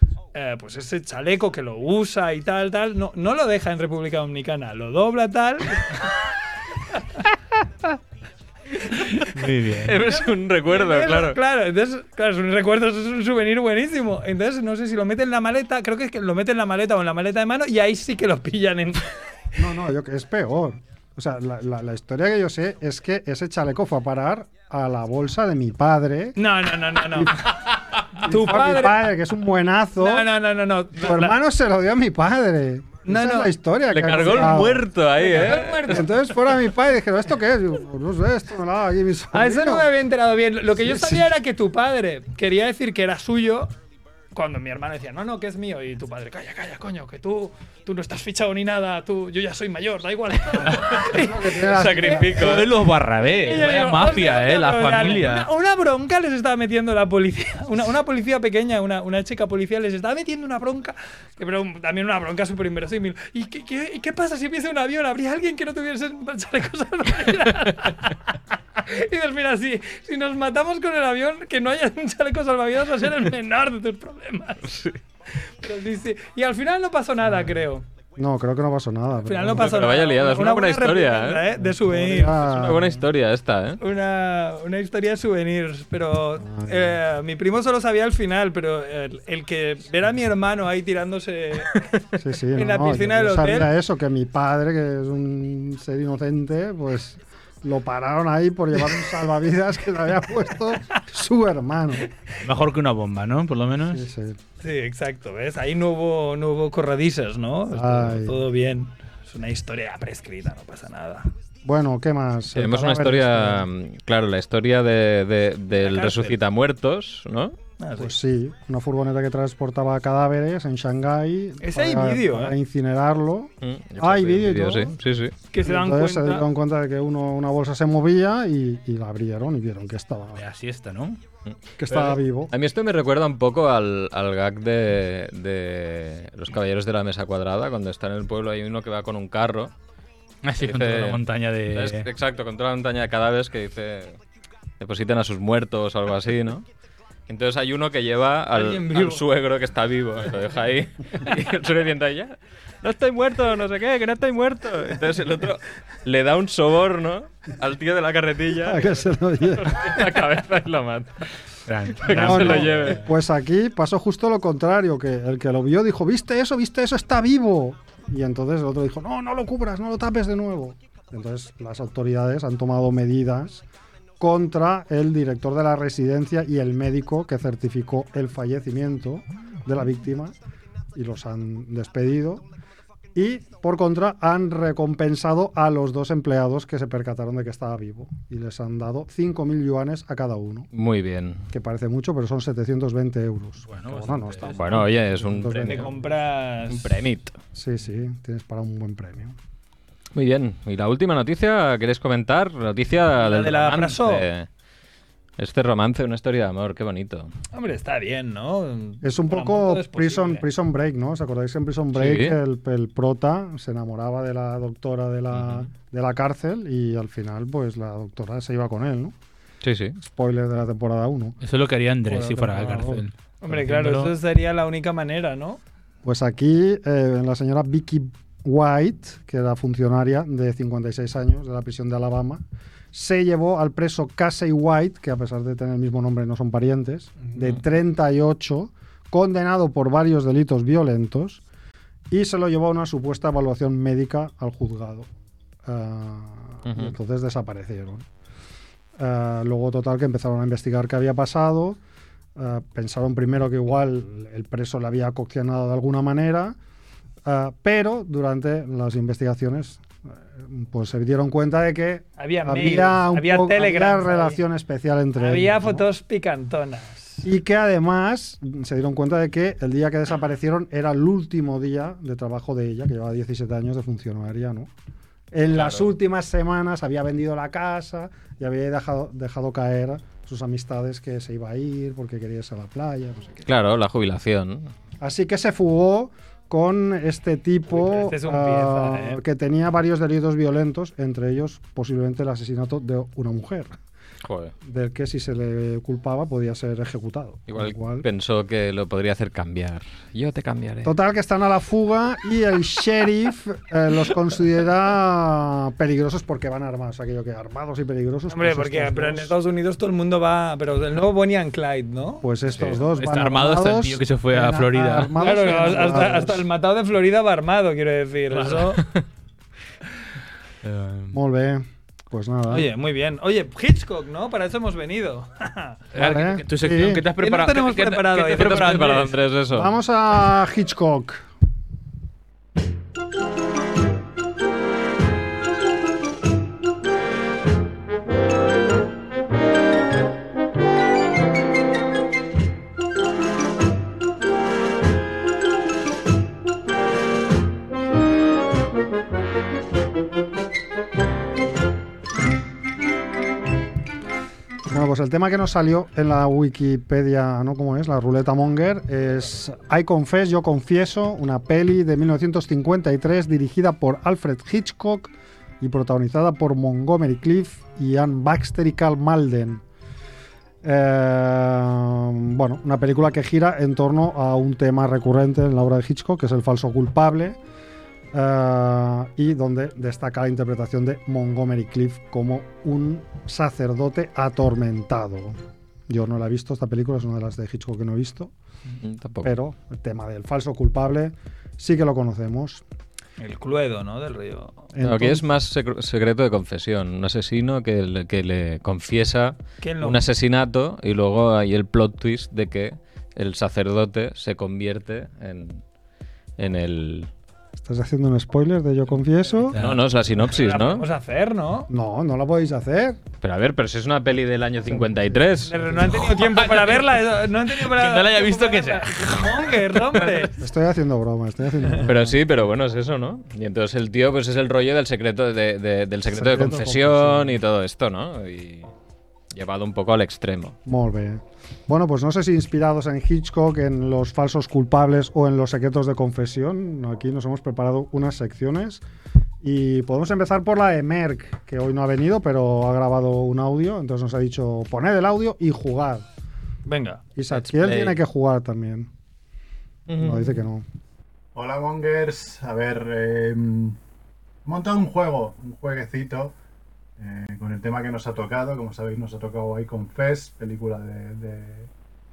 eh, pues ese chaleco que lo usa y tal, tal, no, no lo deja en República Dominicana, lo dobla tal, Muy bien. Es un recuerdo, Entonces, claro. entonces, claro, es un recuerdo, es un souvenir buenísimo. Entonces, no sé si lo mete en la maleta, creo que es que lo mete en la maleta o en la maleta de mano y ahí sí que lo pillan en... No, no, yo que es peor. O sea, la, la- la historia que yo sé es que ese chaleco fue a parar a la bolsa de mi padre. No, no, no, no, no. tu Fue a Mi padre... padre, que es un buenazo. No, no, no, no, no. Tu hermano se lo dio a mi padre. No, Esa no. es la historia. Le que ha cargó el contado. muerto ahí, ¿eh? Entonces fueron a mi padre y dijeron, ¿esto qué es? Digo, pues no sé, esto me lo ha dado aquí mi A eso no sobrino". me había enterado bien. Lo que yo Sí, sabía era que tu padre quería decir que era suyo cuando mi hermana decía, no, no, que es mío. Y tu padre, calla, calla, coño, que tú, tú no estás fichado ni nada, tú, yo ya soy mayor, da igual. Que tiene las- Sacrifico. Ah. Joder, los Y barrabés. yo Vaya digo, mafia, hostia, eh, la pero la- familia. Una, una bronca les estaba metiendo la policía. Una, una policía pequeña, una, una chica policía, les estaba metiendo una bronca. que Pero un- también una bronca súper inverosímil. ¿Y qué, qué- y qué pasa si empieza un avión? ¿Habría alguien que no tuviese chalecos salvavidas? y dices, mira, si, si nos matamos con el avión, que no haya un chaleco salvavidas va a ser el menor de tus problemas. Pero sí, sí. Y al final no pasó nada, creo. No, creo que no pasó nada. Al pero final no bueno. pasó pero vaya nada. liada, es una buena historia, reprimenda, ¿eh? De souvenir. Ah, Es una buena historia esta, ¿eh? Una, una historia de souvenirs, pero eh, mi primo solo sabía el final, pero el, el que ver a mi hermano ahí tirándose... Sí, sí, en no, la no, piscina yo del no sabía hotel. eso, que mi padre, que es un ser inocente, pues lo pararon ahí por llevar un salvavidas que le había puesto su hermano. Mejor que una bomba, ¿no? Por lo menos. Sí, sí. sí, exacto, ¿ves? Ahí no hubo, no hubo corradizas, ¿no? Estuvo Ay. todo bien. Es una historia prescrita, no pasa nada. Bueno, ¿qué más? Tenemos una El cadáver este. historia, mm, claro, la historia de, de- del cárcel. resucita muertos, ¿no? Ah, este. sí. Pues sí, una furgoneta que transportaba cadáveres en Shanghái. Ese hay para- vídeo, Para ¿eh? incinerarlo. Mm, yo Ah, hay creo que vídeo y todo. sí, sí, sí. que se dan Entonces se cuenta... dieron cuenta de que uno, una bolsa se movía y, y la abrieron y vieron que estaba, Vaya siesta, ¿no? que estaba vivo. A mí esto me recuerda un poco al, al gag de, de los caballeros de la mesa cuadrada, cuando está en el pueblo hay uno que va con un carro. Así, con Dice- toda la montaña Es- Eh. de. exacto, con toda la montaña de cadáveres que dice depositan a sus muertos o algo así, ¿no? Entonces hay uno que lleva Alguien al, vivo. al suegro que está vivo, lo deja ahí. Y el suegro diciendo ya, no estoy muerto, no sé qué, que no estoy muerto. Entonces el otro le da un soborno al tío de la carretilla, Ah, que se lo lleve. la cabeza y lo mata. Gran- No, gran- se lo lleve. Pues aquí pasó justo lo contrario, que el que lo vio dijo, ¿viste eso? ¿Viste eso? Está vivo. Y entonces el otro dijo, no, no lo cubras, no lo tapes de nuevo. Entonces las autoridades han tomado medidas contra el director de la residencia y el médico que certificó el fallecimiento de la víctima y los han despedido. Y por contra han recompensado a los dos empleados que se percataron de que estaba vivo y les han dado 5.000 yuanes a cada uno Muy bien. que parece mucho, pero son 720 euros. Bueno, Que no bastante. está mal. Bueno, oye, es un Entonces, Te premio. compras... Un premit. Sí, sí, tienes para un buen premio. Muy bien. Y la última noticia, ¿queréis comentar? Noticia del de la romance. Brasó. Este romance, una historia de amor, qué bonito. Hombre, está bien, ¿no? Es un Por poco amor, todo es prison, posible. prison Break, ¿no? ¿Os acordáis que en Prison Break Sí. el, el prota se enamoraba de la doctora de la, de la cárcel y al final, pues la doctora se iba con él, ¿no? Sí, sí. Spoiler de la temporada 1. Eso es lo que haría Andrés Joder, si fuera a la por favor. cárcel. Hombre, claro, Haciéndolo- eso sería la única manera, ¿no? Pues aquí eh, la señora Vicky White, que era funcionaria de 56 años de la prisión de Alabama, se llevó al preso Casey White, que a pesar de tener el mismo nombre no son parientes, de 38, condenado por varios delitos violentos, y se lo llevó a una supuesta evaluación médica al juzgado. Ah, y Ujú. entonces desaparecieron. Ah, luego, total, que empezaron a investigar qué había pasado. Ah, pensaron primero que igual el preso le había coccionado de alguna manera, ah, pero durante las investigaciones eh, pues se dieron cuenta de que Había había, mails, un había po- había telegrams, había- relación especial entre Había ellos, ¿no? fotos picantonas. Y que además mm, se dieron cuenta de que el día que desaparecieron era el último día de trabajo de ella, que llevaba 17 años de funcionaria, ¿no? En las últimas semanas había vendido la casa y había dejado, dejado caer sus amistades que se iba a ir porque quería irse a la playa, no sé qué. Claro, la jubilación. Así que se fugó con este tipo Uy, pero este es un ah, pieza, ¿eh? que tenía varios delitos violentos, entre ellos posiblemente el asesinato de una mujer, Joder. del que si se le culpaba podía ser ejecutado. Igual, Con lo cual- pensó que lo podría hacer cambiar. Yo te cambiaré. Total, que están a la fuga y el sheriff eh, los considera peligrosos porque van armados. Aquello que armados y peligrosos. Hombre, pues porque estos pero en dos- Estados Unidos todo el mundo va. Pero del nuevo Bonnie and Clyde, ¿no? Pues estos Sí. dos Está van armado hasta el tío que se fue a Eran Florida. armados Claro, y hasta, armados. hasta el matado de Florida va armado, quiero decir. Eso. Eh, Molt bé, pues nada. Oye, muy bien. Oye, Hitchcock, ¿no? Para eso hemos venido. Vale. Tu sección, Sí. ¿qué te has ¿Qué nos preparado? tenemos ¿Qué- qué- preparado? qué te has ¿Qué te has preparado, Para Andrés? Andrés, eso. Vamos a Hitchcock. Bueno, pues el tema que nos salió en la Wikipedia, ¿no? ¿Cómo es? La ruleta Monger es I Confess, Yo Confieso, una peli de 1953 dirigida por Alfred Hitchcock y protagonizada por Montgomery Cliff, Ian Baxter y Carl Malden. Eh, bueno, una película que gira en torno a un tema recurrente en la obra de Hitchcock, que es el falso culpable, eh, y donde destaca la interpretación de Montgomery Cliff como un sacerdote atormentado. Yo no la he visto, esta película es una de las de Hitchcock que no he visto, Mm, Tampoco. pero el tema del falso culpable sí que lo conocemos. El Cluedo, ¿no? Del río. Claro, que Entonces- es más secre- secreto de confesión. Un asesino que le, que le confiesa Que él no- un asesinato y luego hay el plot twist de que el sacerdote se convierte en, en el... ¿Estás haciendo un spoiler de Yo Confieso? No, no, es Ah. la sinopsis, La ¿no? podemos hacer, ¿no? No, no lo podéis hacer. Pero a ver, pero si es una peli del año 53. Pero no han tenido tiempo para verla. eh, No han tenido para Que no la haya tiempo visto, para que verla. Monger, hombre. Estoy haciendo broma, estoy haciendo broma. Pero sí, pero bueno, es eso, ¿no? Y entonces el tío pues es el rollo del secreto de, de- del secreto, de Secreto de confesión confesión. y todo esto, ¿no? Y llevado un poco al extremo. Molt bé. Bueno, pues no sé si inspirados en Hitchcock, en los falsos culpables o en los secretos de confesión, aquí nos hemos preparado unas secciones y podemos empezar por la de Merck, que hoy no ha venido, pero ha grabado un audio, entonces nos ha dicho poned el audio y jugad. Venga. Y Let's Sachiel play. tiene que jugar también. No, dice que no. Hola Gongers, a ver, eh, montado un juego, un jueguecito eh, con el tema que nos ha tocado, como sabéis nos ha tocado I Confess, película de, de,